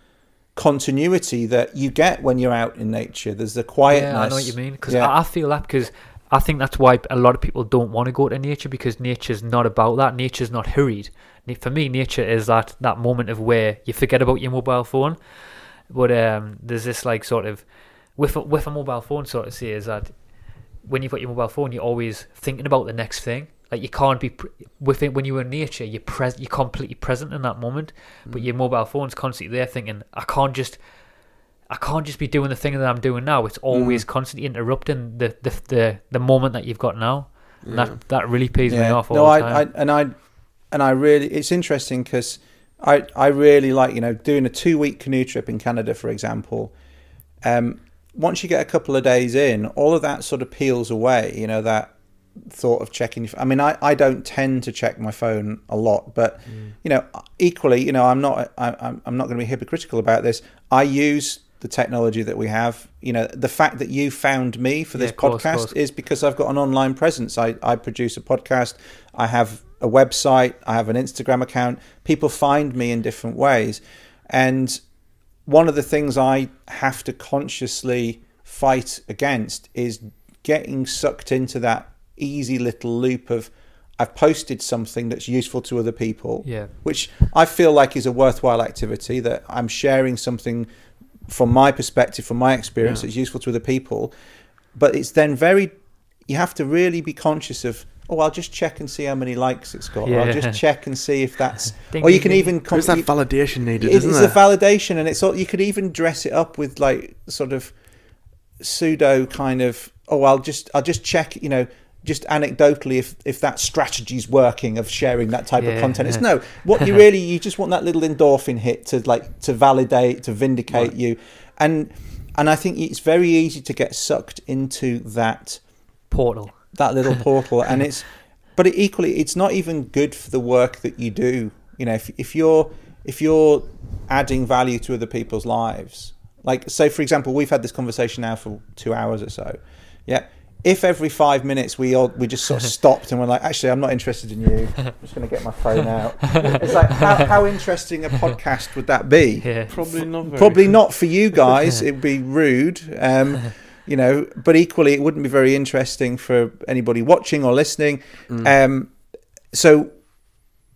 continuity that you get when you're out in nature. There's the quietness. Yeah, I know what you mean. Because Yeah. I, I feel that because I think that's why a lot of people don't want to go to nature because nature's not about that. Nature's not hurried. For me, nature is that that moment of where you forget about your mobile phone. But um, there's this like sort of with a, with a mobile phone sort of say is that when you've got your mobile phone, you're always thinking about the next thing. Like you can't be pre- with it when you're in nature. You're pres- You're completely present in that moment. But your mobile phone's constantly there, thinking, "I can't just, I can't just be doing the thing that I'm doing now." It's always constantly interrupting the, the the the moment that you've got now. And Yeah. that that really pees me off all no, I. I and I and I really it's interesting because I I really like you know doing a two week canoe trip in Canada, for example. Um, once you get a couple of days in, all of that sort of peels away. You know that thought of checking. Your, I mean, I, I don't tend to check my phone a lot, but mm. you know, equally, you know, I'm not I, I'm I'm not going to be hypocritical about this. I use the technology that we have. You know, the fact that you found me for this course, podcast course. is because I've got an online presence. I, I produce a podcast. I have a website. I have an Instagram account. People find me in different ways. And one of the things I have to consciously fight against is getting sucked into that easy little loop of I've posted something that's useful to other people, yeah, which I feel like is a worthwhile activity that I'm sharing something from my perspective, from my experience, Yeah. that's useful to other people. But it's then very, you have to really be conscious of, oh, I'll just check and see how many likes it's got. Or I'll just check and see if that's, Ding, or you ding, can ding. even, com- There's that validation needed, it isn't is there? a validation, and it's all you could even dress it up with like sort of pseudo kind of. Oh, I'll just I'll just check. You know, just anecdotally if if that strategy's working of sharing that type of content. It's no. What you really you just want that little endorphin hit to like to validate to vindicate Right. you, and and I think it's very easy to get sucked into that portal. that little portal and it's but it equally it's not even good for the work that you do you know if, if you're if you're adding value to other people's lives like so for example we've had this conversation now for two hours or so yeah if every five minutes we all we just sort of stopped and we're like actually i'm not interested in you. I'm just going to get my phone out. It's like how, how interesting a podcast would that be? Yeah, Probably not. Very probably not for you guys it would be rude um, you know but equally it wouldn't be very interesting for anybody watching or listening. Mm. um, so